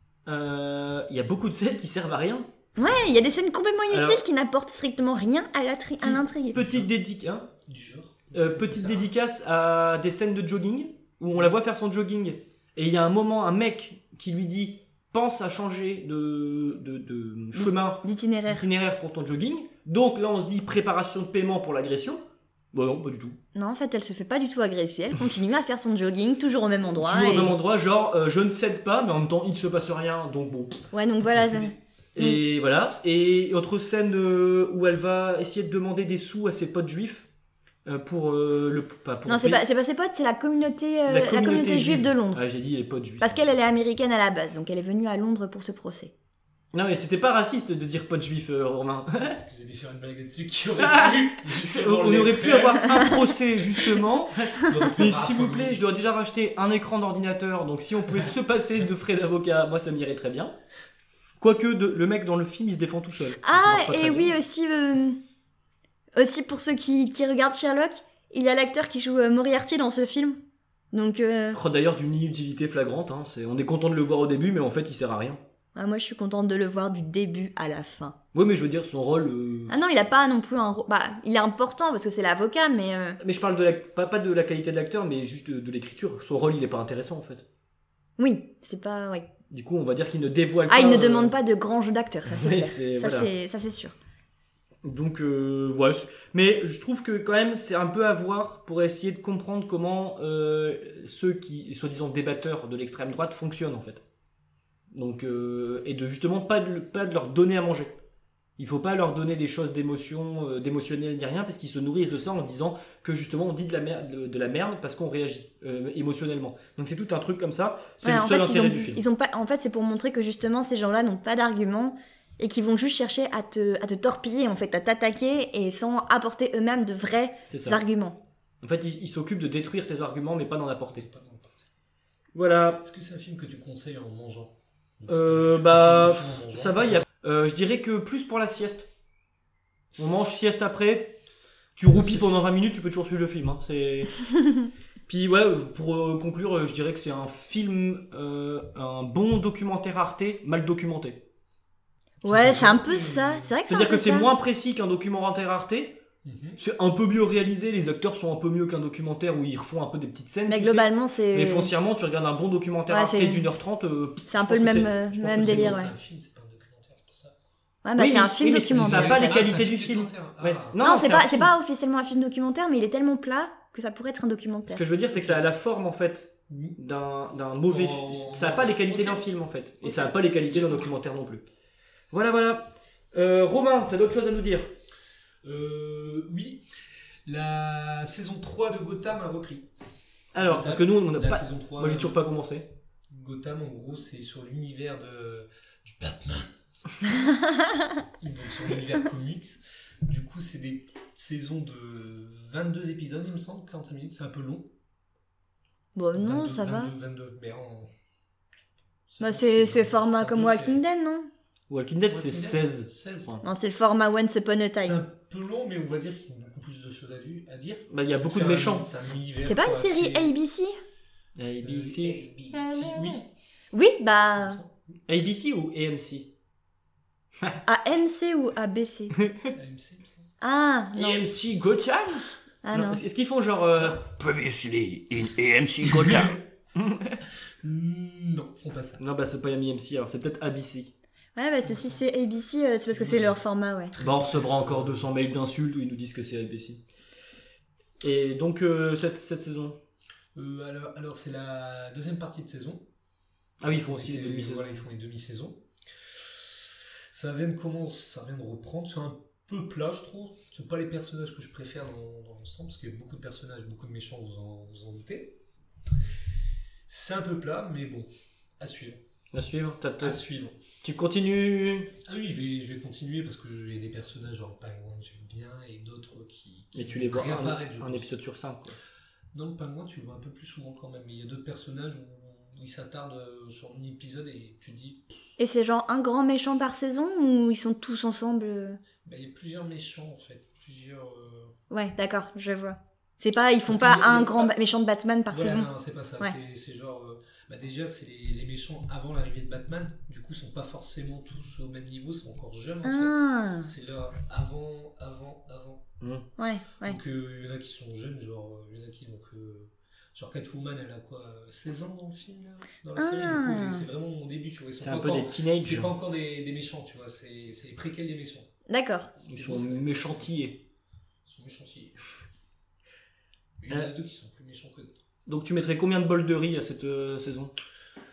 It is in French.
euh, il y a beaucoup de scènes qui servent à rien. Ouais, il y a des scènes complètement inutiles Alors- qui n'apportent strictement rien à, la tri- à l'intrigue. Petite, dédic hein, Du genre. euh, C'est petite bizarre. dédicace à des scènes de jogging où on la voit faire son jogging. Et il y a un moment, un mec qui lui dit pense à changer de, de, de chemin D'itinéraire. itinéraire pour ton jogging. Donc là, on se dit préparation de paiement pour l'agression. Bah non, pas du tout. Non, en fait, elle se fait pas du tout agresser. Elle continue à faire son jogging, toujours au même endroit. Toujours au et- même endroit, genre euh, je ne cède pas, mais en même temps il ne se passe rien, donc bon. Ouais, donc voilà. C'est ça- bien. Mm. Et voilà. Et autre scène euh, où elle va essayer de demander des sous à ses potes juifs euh, pour euh, le. Pas pour Non, le c'est pays. pas, c'est pas ses potes, c'est la communauté, euh, la communauté, juive de Londres. Ah, j'ai dit les potes juifs. Parce qu'elle, elle est américaine à la base, donc elle est venue à Londres pour ce procès. Non, mais c'était pas raciste de dire potes juifs, euh, Romain. Parce que j'allais faire une blague là-dessus qui aurait pu. On justement, on les aurait pu faire. avoir un procès, justement. Donc, Mais ah, s'il vous plaît, oui. je dois déjà racheter un écran d'ordinateur, donc si on pouvait se passer de frais d'avocat, moi ça m'irait très bien. Quoique de- le mec dans le film, il se défend tout seul. Donc, ça Ah, marche pas et très oui, bien. aussi, euh, aussi pour ceux qui, qui regardent Sherlock, il y a l'acteur qui joue euh, Moriarty dans ce film. Donc, euh, Oh, D'ailleurs, d'une inutilité flagrante. hein. C'est- On est content de le voir au début, mais en fait, il sert à rien. ah, moi, je suis contente de le voir du début à la fin. Oui, mais je veux dire, son rôle. euh, Ah non, il a pas non plus un. rô- Bah, il est important parce que c'est l'avocat, mais. euh, Mais je parle de la... pas, pas de la qualité de l'acteur, mais juste de, de l'écriture. Son rôle, il est pas intéressant en fait. Oui, c'est pas. oui. Du coup, on va dire qu'il ne dévoile pas. Ah, il ne euh, demande pas de grand jeu d'acteur, ça c'est oui, clair. c'est- Ça, voilà. c'est- ça, c'est sûr. Donc, euh, ouais. c'est- Mais je trouve que quand même, c'est un peu à voir pour essayer de comprendre comment euh, ceux qui, soi-disant débatteurs de l'extrême droite, fonctionnent en fait. Donc, euh, et de justement pas de, pas de leur donner à manger. Il faut pas leur donner des choses d'émotion, euh, d'émotionnel ni rien, parce qu'ils se nourrissent de ça en disant que justement on dit de la merde, de, de la merde parce qu'on réagit euh, émotionnellement. Donc c'est tout un truc comme ça. C'est Ouais, le en seul fait, ils intérêt ont, du film. ils ont pas. En fait, c'est pour montrer que justement ces gens-là n'ont pas d'arguments et qu'ils vont juste chercher à te, à te torpiller en fait, à t'attaquer et sans apporter eux-mêmes de vrais C'est ça. arguments. En fait, ils ils s'occupent de détruire tes arguments, mais pas d'en apporter. Pas dans le parti. Voilà. Est-ce que c'est un film que tu conseilles en mangeant Euh, Je bah, conseille des films en mangeant. Ça va, il y a- euh, je dirais que plus pour la sieste. On mange sieste après, tu roupies C'est pendant 20 minutes, tu peux toujours suivre le film. hein, c'est... Puis ouais, pour euh, conclure, euh, je dirais que c'est un film, euh, un bon documentaire Arte, mal documenté. Ouais, c'est un peu ça. C'est vrai que c'est C'est-à-dire un peu que c'est Ah, ça. moins précis qu'un documentaire Arte, Mhm. c'est un peu mieux réalisé, les acteurs sont un peu mieux qu'un documentaire où ils refont un peu des petites scènes. Mais tu sais. globalement, Mais c'est foncièrement, tu regardes un bon documentaire Ouais, Arte c'est- d'une heure trente. euh, c'est un je peu le pense que même, c'est- euh, je pense même que c'est délire. C'est Ouais, un film, c'est pas un documentaire, c'est pour ça. Ouais, bah, Oui, c'est un mais- film oui, mais c'est- documentaire. ça a pas les en fait. qualités c'est un du film. documentaire. ouais, Ah. c'est- Non, c'est un pas, film. c'est pas officiellement un film documentaire, mais il est tellement plat que ça pourrait être un documentaire. Ce que je veux dire, c'est que ça a la forme en fait Mhm. d'un d'un mauvais. Oh. fi- Ça a pas les qualités Ok. d'un film en fait, et Ok. ça a pas les qualités d'un documentaire non plus. Voilà, voilà. Euh, Romain, t'as d'autres choses à nous dire Euh, oui, la saison 3 de Gotham a repris. Alors, parce que nous, on n'a La pas. saison 3, Moi, j'ai toujours pas commencé. Gotham, en gros, c'est sur l'univers de... du Batman. Donc, sur l'univers comics. Du coup, c'est des saisons de 22 épisodes, il me semble, 45 minutes. C'est un peu long. Bon, Euh, non, 22, ça va. 22, 22, mais en... Bah, c'est c'est format comme Walking Dead, non Walking Dead, c'est Walking Dead, 16. 16. Enfin, Non, c'est le format Once Upon a C'est Time. un peu long, mais on va dire qu'ils ont beaucoup plus de choses à, du- à dire. bah, il y a beaucoup C'est de un- méchants. C'est un univers, C'est pas une quoi, série c'est- ABC Euh, ABC. ABC, oui. Oui, bah. ABC ou AMC AMC ou ABC AMC, il me semble. Ah, non. AMC Gotham Ah Non, non. Est-ce qu'ils font genre. euh, Previously in AMC Gotham. Mm, Non, on passe ça. Non, bah, c'est pas AMC, alors c'est peut-être ABC. Ouais, bah ceci c'est ABC, euh, c'est parce que c'est leur format, ouais. Bah, on recevra encore 200 mails d'insultes où ils nous disent que c'est ABC. Et donc, euh, cette, cette saison Euh, alors, alors, c'est la deuxième partie de saison. Ah oui, ils font aussi Et, les demi-saisons. Voilà, ils font les demi-saisons. Ça vient de commencer, ça vient de reprendre. C'est un peu plat, je trouve. Ce sont pas les personnages que je préfère dans, dans l'ensemble, parce qu'il y a beaucoup de personnages, beaucoup de méchants, vous en, vous en doutez. C'est un peu plat, mais bon, à suivre. À suivre. T'as- t'as- À suivre. Tu continues. Ah oui, je vais, je vais continuer parce que j'ai des personnages genre Pingouin que j'aime bien et d'autres qui, qui Et tu les vois un, réapparaître, je un pense. épisode sur 5. Dans le Pingouin, tu le vois un peu plus souvent quand même. mais Il y a d'autres personnages où il s'attarde euh, sur un épisode et tu dis, Et c'est genre un grand méchant par saison ou ils sont tous ensemble euh bah, il y a plusieurs méchants en fait, plusieurs. euh, Ouais, d'accord, je vois. C'est pas, ils font Parce pas qu'il y a- un grand ba- méchant de Batman par Voilà, saison. non, c'est pas ça. Ouais. C'est- C'est genre. euh, bah déjà, c'est les, les méchants avant l'arrivée de Batman, du coup, sont pas forcément tous au même niveau, sont encore jeunes en Ah, fait. C'est là avant, avant, avant. Ah, ouais, ouais. Donc, euh, il y en a qui sont jeunes, genre. euh, Il y en a qui, donc. euh, genre Catwoman, elle a quoi euh, 16 ans dans le film, là Dans la série Du Ah. coup, c'est vraiment mon début, tu vois. Ils sont C'est pas un peu encore- des teenagers. C'est pas encore des, des méchants, tu vois. C'est c'est les préquels des méchants. D'accord. Ils Des sont fois, c'est- méchantillés. ils sont méchants si. Il y en a Euh. deux qui sont plus méchants que d'autres. Donc tu mettrais combien de bols de riz à cette euh, saison